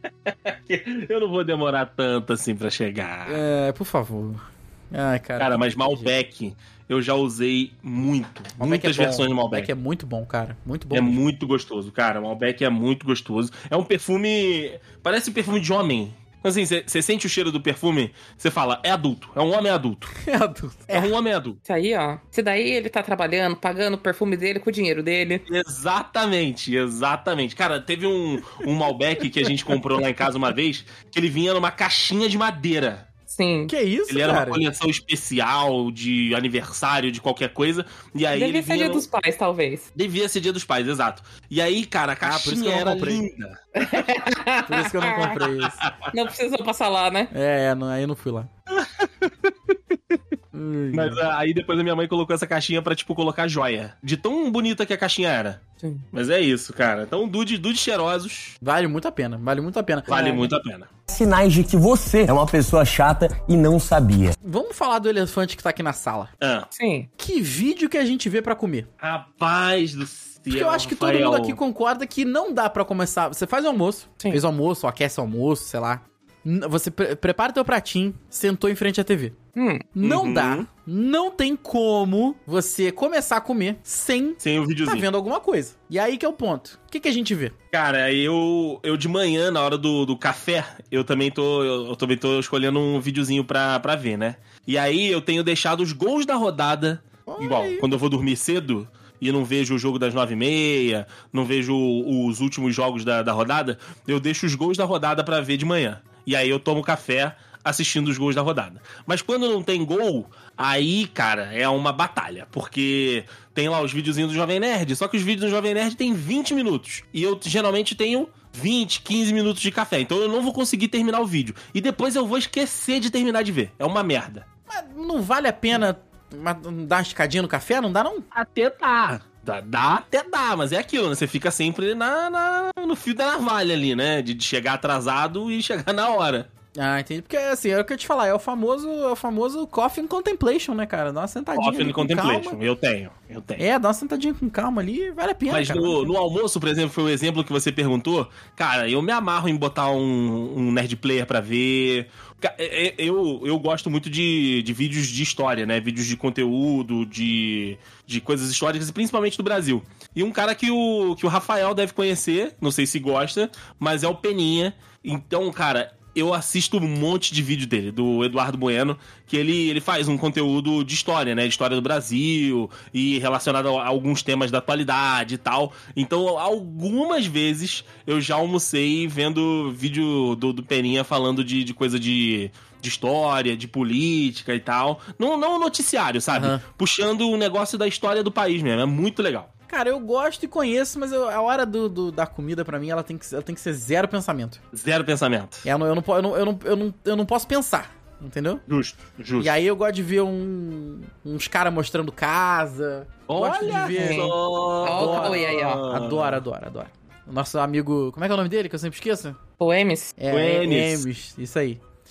eu não vou demorar tanto assim pra chegar. É, por favor. Ai, cara. Cara, mas Malbec eu já usei muito. muitas é bom. versões de Malbec. é muito bom, cara. Muito bom. É muito gostoso, cara. O Malbec é muito gostoso. É um perfume. Parece um perfume de homem. Assim, você sente o cheiro do perfume, você fala, é adulto, é um homem adulto. É adulto. É, um homem adulto. Isso aí, ó. Se daí ele tá trabalhando, pagando o perfume dele com o dinheiro dele. Exatamente, exatamente. Cara, teve um, um Malbec que a gente comprou lá em casa uma vez, que ele vinha numa caixinha de madeira. Sim. Que isso, Ele era cara? uma coleção especial de aniversário, de qualquer coisa. E aí Deve ele ser vinha dia num- dos pais, talvez. Devia ser dia dos pais, exato. E aí, cara, a Ah, por isso que caixinha eu não era comprei. linda. Por isso que eu não comprei isso. Não precisou passar lá, né? É, é, não, aí eu não fui lá. Ai, Mas ah, aí depois a minha mãe colocou essa caixinha pra, tipo, colocar joia. De tão bonita que a caixinha era. Sim. Mas é isso, cara. Então, dudes, dudes cheirosos, Vale muito a pena, vale muito a pena. É, vale muito a pena. Sinais de que você é uma pessoa chata e não sabia. Vamos falar do elefante que tá aqui na sala. Ah, Sim. Que vídeo que a gente vê pra comer? rapaz do céu, Porque eu acho que todo é Rafael. mundo aqui concorda que não dá pra começar. Você faz almoço, Sim. fez almoço, aquece almoço, sei lá. N- Você pre- prepara teu pratinho, sentou em frente à TV. Hum. Não Uhum. dá, não tem como você começar a comer sem Sem o tá videozinho. vendo alguma coisa. E aí que é o ponto. O que, que a gente vê? Cara, eu, eu de manhã, na hora do, do café, eu também tô. Eu, eu também tô escolhendo um videozinho pra, pra ver, né? E aí eu tenho deixado os gols da rodada. Igual, quando eu vou dormir cedo e não vejo o jogo das nove e meia, não vejo o- os últimos jogos da, da rodada, eu deixo os gols da rodada pra ver de manhã. E aí eu tomo café assistindo os gols da rodada. Mas quando não tem gol, aí, cara, é uma batalha. Porque tem lá os videozinhos do Jovem Nerd, só que os vídeos do Jovem Nerd tem 20 minutos. E eu geralmente tenho 20, 15 minutos de café. Então eu não vou conseguir terminar o vídeo. E depois eu vou esquecer de terminar de ver. É uma merda. Mas não vale a pena ma- dar uma esticadinha no café? Não dá, não? Até dá. Dá, dá até dá, mas é aquilo, né? Você fica sempre na, na- no fio da navalha ali, né? De, de chegar atrasado e chegar na hora. Ah, entendi. Porque assim, é o que eu ia te falar, é o famoso, é o famoso coffin contemplation, né, cara? Dá uma sentadinha. ali Coffee com Contemplation. calma. Eu tenho, eu tenho. É, dá uma sentadinha com calma ali, vale a pena. Mas cara. no, no almoço, por exemplo, foi o exemplo que você perguntou. Cara, eu me amarro em botar um, um nerd player pra ver. Ca- é- é- Eu, eu gosto muito de, de vídeos de história, né? Vídeos de conteúdo, de, de coisas históricas, e principalmente do Brasil. E um cara que o, que o Rafael deve conhecer, não sei se gosta, mas é o Peninha. Então, cara, eu assisto um monte de vídeo dele, do Eduardo Bueno, que ele, ele faz um conteúdo de história, né? De história do Brasil e relacionado a alguns temas da atualidade e tal. Então, algumas vezes eu já almocei vendo vídeo do, do Peninha falando de, de coisa de, de história, de política e tal. Não, não noticiário, sabe? Aham. Puxando o negócio da história do país mesmo. É muito legal. Cara, eu gosto e conheço, mas eu- a hora do, do- da comida, pra mim, ela tem, que, ser- ela tem que ser zero pensamento. Zero pensamento. É, Eu não, eu, não, po- eu, não, eu, não, eu, não, eu não posso pensar, entendeu? Justo, justo. E aí eu gosto de ver um, uns caras mostrando casa. gosto de ver. só. Ó, o Adoro. Cauê aí, ó. Adoro, adoro, adoro. O Nosso amigo. Como é que é o nome dele? Que eu sempre esqueço? O Emes? É, O é- Enes. Enes, isso aí.